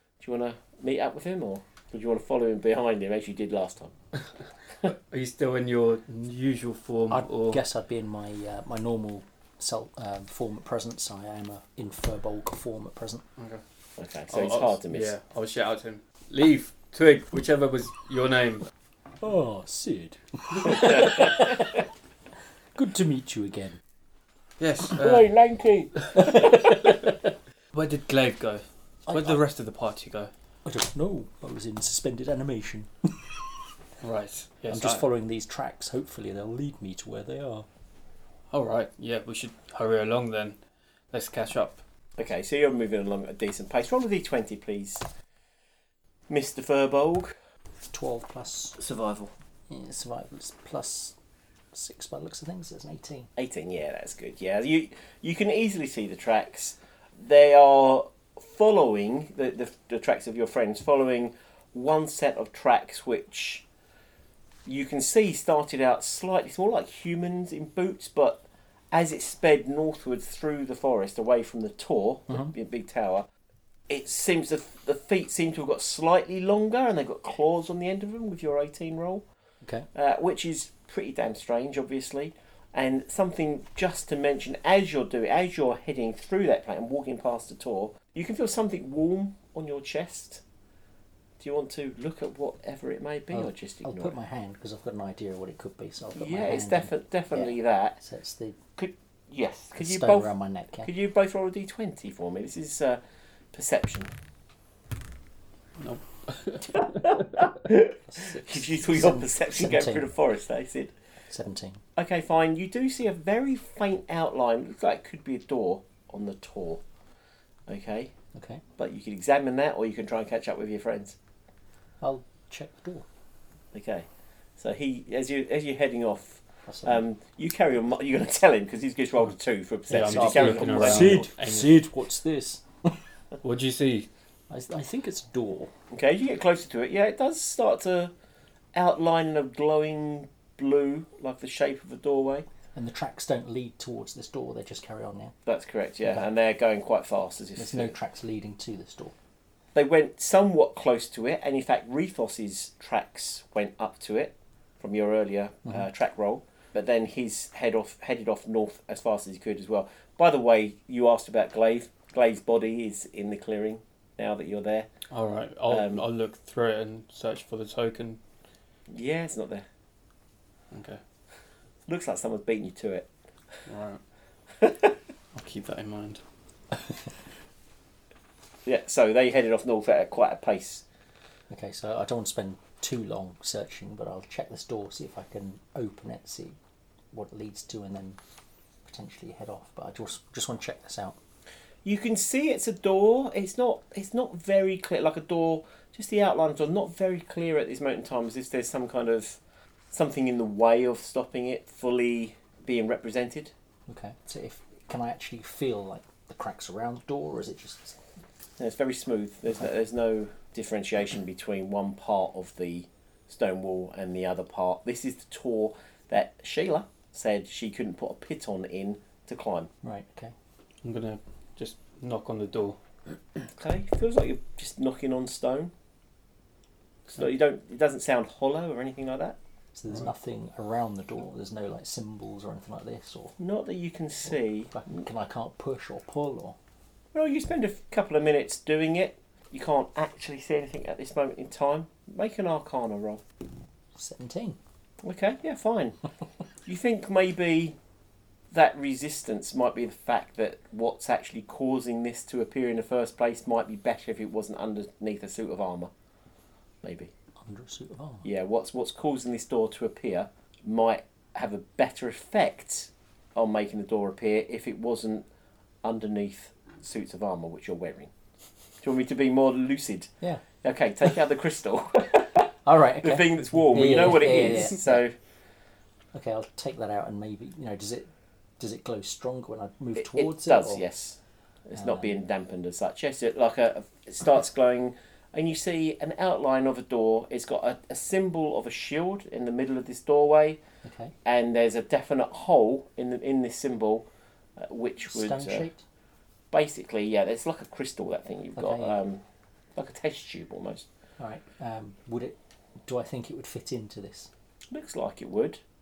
Do you want to meet up with him, or do you want to follow him behind him as you did last time? Are you still in your usual form? I or guess I'd be in my uh, my normal self um, form at present. So I am a in Firbolg form at present. Okay. Okay, so I'll- it's I'll- hard to miss. Yeah, I'll shout out to him. Leaf, Twig, whichever was your name. Oh, Cid. Good to meet you again. Yes. uh, Hey, Lanky! where did Glaive go? I, Where'd the rest of the party go? I don't know. I was in suspended animation. Right. Yes. I'm just I- following these tracks. Hopefully, they'll lead me to where they are. All right. Yeah, we should hurry along then. Let's catch up. Okay, so you're moving along at a decent pace. Roll a d20, please. Mr. Firbolg. 12 plus Survival. yeah, survival is plus 6 by the looks of things. It's an 18. 18, yeah, that's good. Yeah, you you can easily see the tracks. They are following the, the, the tracks of your friends, following one set of tracks which you can see started out slightly, it's more like humans in boots, but as it sped northward through the forest away from the Tor, Mhm. the big tower, it seems the, the feet seem to have got slightly longer and they've got claws on the end of them with your 18 roll, Okay. uh, which is pretty damn strange, obviously. And something just to mention as you're doing, as you're heading through that planet and walking past the Tor, you can feel something warm on your chest. Do you want to look at whatever it may be, I'll- or just I'll put it? my hand because I've got an idea of what it could be. So I'll put my Yeah, it's hand in. defi- definitely that. So it's the Yes. Could you stone both around my neck. Yeah. Could you both roll a d20 for me? This is uh, perception. Nope. Six- Did you thought your seven- perception going through the forest, eh, Cid? Seventeen. Okay, fine. You do see a very faint outline. Looks like it could be a door on the Tor. Okay, Okay. but you can examine that, or you can try and catch up with your friends. I'll check the door. Okay. So he, as you as you're heading off, That's all right. um, you carry on. You're going to tell him because he's just rolled a two for Yeah, I'm perception. so you carry on around. Cid. Aiming- Cid, what's this? What do you see? I, I think it's door. Okay, as you get closer to it, yeah, it does start to outline in a glowing blue, like the shape of a doorway. And the tracks don't lead towards this door, they just carry on now. That's correct, yeah, Okay. and they're going quite fast as if There's no tracks leading to this door. they went somewhat close to it, and in fact, Rethos's tracks went up to it from your earlier uh, Mhm. track roll. But then his head off headed off north as fast as he could as well. By the way, you asked about Glaive. Glaive's body is in the clearing now that you're there. All right, I'll Um, I'll look through it and search for the token. Yeah, it's not there. Okay, Looks like someone's beaten you to it. all right. I'll keep that in mind. Yeah, so they headed off north at quite a pace. Okay, so I don't want to spend too long searching, but I'll check this door, see if I can open it, see what it leads to, and then potentially head off. But I just just want to check this out. You can see it's a door. It's not. It's not very clear. Like a door, just the outlines are not very clear at this moment in time. As if there's some kind of something in the way of stopping it fully being represented. Okay, so if can I actually feel like the cracks around the door, or is it just And it's very smooth. There's no, there's no differentiation between one part of the stone wall and the other part. This is the Tor that Sheila said she couldn't put a pit on in to climb. right? Okay, I'm gonna just knock on the door. Okay, feels like you're just knocking on stone. So you don't. It doesn't sound hollow or anything like that. so there's nothing around the door. There's no like symbols or anything like this, or Not that you can see. like, can I can't push or pull or Well, you spend a f- couple of minutes doing it. You can't actually see anything at this moment in time. Make an Arcana roll. seventeen. Okay, yeah, fine. you think maybe that resistance might be the fact that what's actually causing this to appear in the first place might be better if it wasn't underneath a suit of armour. Maybe. under a suit of armor. Yeah, what's what's causing this door to appear might have a better effect on making the door appear if it wasn't underneath suits of armour which you're wearing. Do you want me to be more lucid? Yeah. Okay, take out the crystal, All right. the thing that's warm. Yeah, you know what it yeah, is. yeah. So Okay, I'll take that out and maybe you know does it does it glow stronger when I move it, towards it it? does. yes, it's Um, not being dampened as such. Yes, it like a it starts glowing, and you see an outline of a door. It's got a, a symbol of a shield in the middle of this doorway. Okay. and there's a definite hole in the in this symbol, uh, which would Stone uh, basically yeah, it's like a crystal that thing you've got, yeah. um, like a test tube almost. All right. Um, would it? Do I think it would fit into this? Looks like it would,